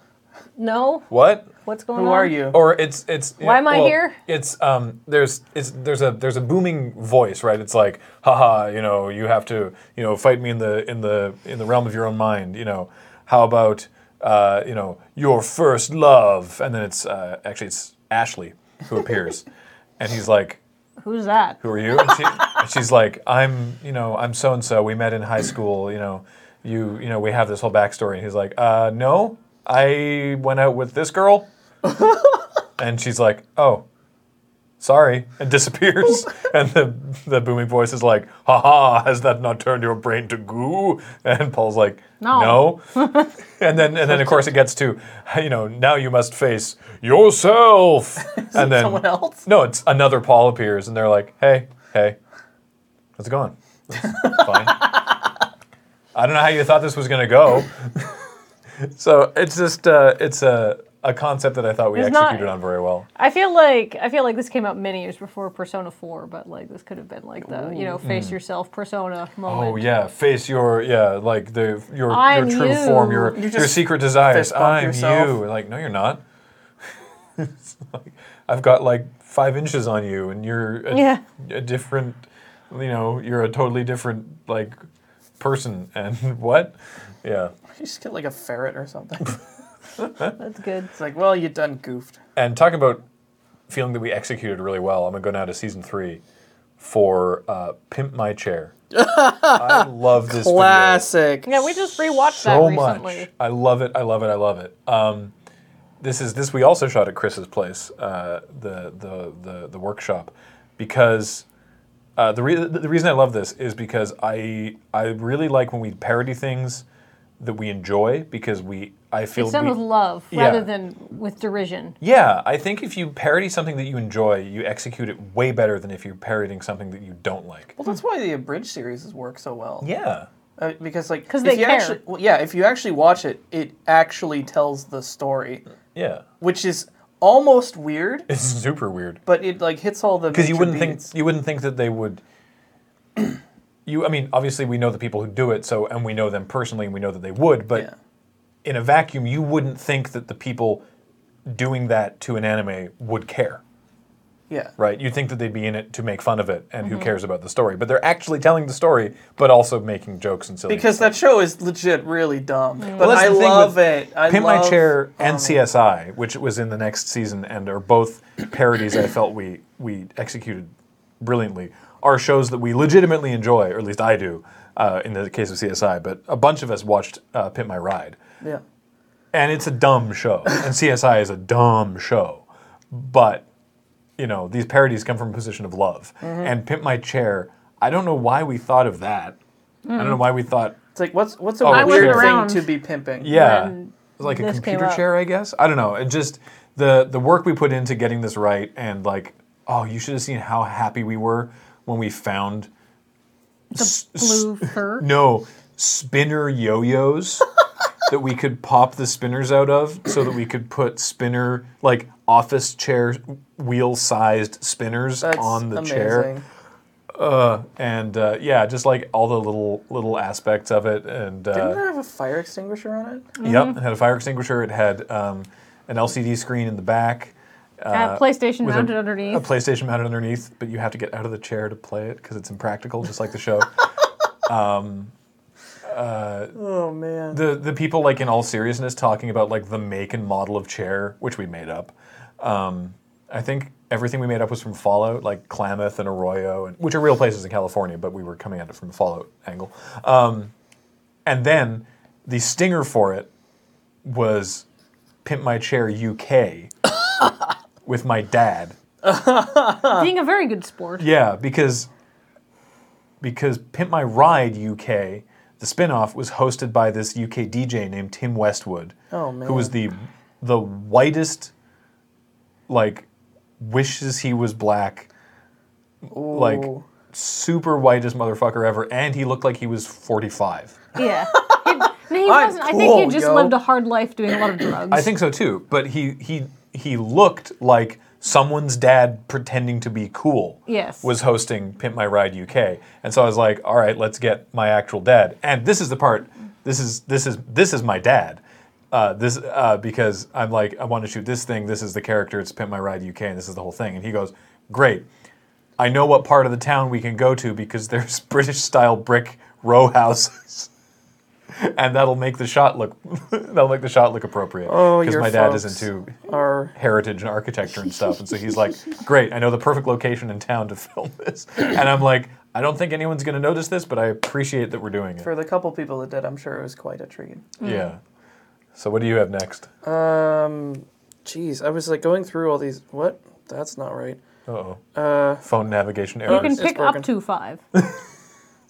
No, what?" what's going on? Who are you? Or it's it's Why am I here? It's um there's it's there's a there's a booming voice, right? It's like, haha, you know, you have to, you know, fight me in the in the in the realm of your own mind, you know. How about uh, you know, your first love? And then it's uh, actually it's Ashley who appears. and he's like, Who's that? who are you? And, she, and she's like, I'm, you know, I'm so and so. We met in high school. You know, you, you know, we have this whole backstory. And he's like, uh, no, I went out with this girl. and she's like, oh, sorry, and disappears. and the the booming voice is like, ha ha, has that not turned your brain to goo? And Paul's like, No. no. and then and then of course it gets to, you know, now you must face yourself. and then Someone else? no, it's another Paul appears, and they're like, "Hey, hey, how's it going?" It's Fine. I don't know how you thought this was gonna go. so it's just uh, it's a a concept that I thought we It's not- executed on very well. I feel like I feel like this came out many years before Persona 4, but like this could have been like the you know face yourself Persona moment. Mm. Oh yeah, face your yeah like the your I'm your true you. form, your You your just secret desires. fist bump I'm yourself. you. Like no, you're not. It's like, I've got like five inches on you, and you're a, Yeah. a different. You know, you're a totally different like person. And what? Yeah. You just get like a ferret or something. it's That's good. like, well, you done goofed. And talking about feeling that we executed really well, I'm gonna go now to season three for uh, "Pimp My Chair." I love this video. Classic. Yeah, we just rewatched so that recently. much. I love it. I love it. I love it. Um, this is this we also shot at Chris's place, uh, the, the the the workshop, because uh, the re- the reason I love this is because I I really like when we parody things that we enjoy because we I feel It's done we- with love Yeah. rather than with derision. yeah, I think if you parody something that you enjoy, you execute it way better than if you're parodying something that you don't like. Well, that's why the abridged series has worked so well. Yeah. Uh, because like, 'Cause if they you care. Actually, well, yeah, if you actually watch it, it actually tells the story, Yeah. which is almost weird, It's super weird. but it like hits all the because you major wouldn't think beats. you wouldn't think that they would. you, I mean, obviously we know the people who do it, so and we know them personally, and we know that they would. But Yeah. in a vacuum, you wouldn't think that the people doing that to an anime would care, yeah. right? You'd think that they'd be in it to make fun of it, Mm-hmm. and who cares about the story? But they're actually telling the story, but also making jokes and silly. Because that show is legit really dumb. But Mm. Well, that's I the thing with love it. I Pin love, My Chair and um, CSI, which was in the next season, and are both parodies I felt we we executed brilliantly, are shows that we legitimately enjoy, or at least I do, uh, in the case of CSI. But a bunch of us watched uh, Pimp My Ride, Yeah. and it's a dumb show, and CSI is a dumb show, but you know these parodies come from a position of love, Mm-hmm. and Pimp My Chair. I don't know why we thought of that. I don't know why we thought It's like what's what's a I wasn't weird around. thing to be pimping? Oh, yeah. when It was like a this came computer up. chair, I guess. I don't know. It just the the work we put into getting this right and like oh, you should have seen how happy we were when we found The blue fur. no spinner yo-yos that we could pop the spinners out of so that we could put spinner, like office chair wheel sized spinners That's on the amazing. chair. And uh, yeah, just like all the little little aspects of it. And uh, Didn't it have a fire extinguisher on it? Yep, it had a fire extinguisher. It had um, an LCD screen in the back. At PlayStation with a- mounted A underneath. PlayStation mounted underneath, but you have to get out of the chair to play it because it's impractical, just like the show. Oh man. the the people, like in all seriousness, talking about like the make and model of chair, which we made up. Um, I think everything we made up was from Fallout, like Klamath and Arroyo, and, which are real places in California, but we were coming at it from a Fallout angle. Um, and then the stinger for it was "Pimp My Chair UK" with my dad. Being a very good sport. Yeah, because because Pimp My Ride UK, the spin-off was hosted by this UK DJ named Tim Westwood, Oh man. who was the the whitest like wishes he was black like Ooh. super whitest motherfucker ever and he looked like he was 45. Yeah. He- no, he I'm wasn't. I think he cool, just yo. lived a hard life doing a lot of drugs. I think so too, but he he he looked like someone's dad pretending to be cool. Yes. Was hosting Pimp My Ride UK. And so I was like, all right, let's get my actual dad. And this is the part this is this is this is my dad. Uh, this uh, because I'm like I want to shoot this thing. This is the character. It's Pimp My Ride UK, and this is the whole thing. And he goes, "Great, I know what part of the town we can go to because there's British style brick row houses. and that'll make the shot look that'll make the shot look appropriate. Oh, Because your my dad folks is into Or heritage and architecture and stuff. And so he's like, Great, I know the perfect location in town to film this. And I'm like, I don't think anyone's gonna notice this, but I appreciate that we're doing it. for the couple people that did, I'm sure it was quite a treat. Yeah. So what do you have next? Um, jeez, I was like going through all these. What? That's not right. Uh oh. Uh, Phone navigation you errors. can it's pick broken. up to five.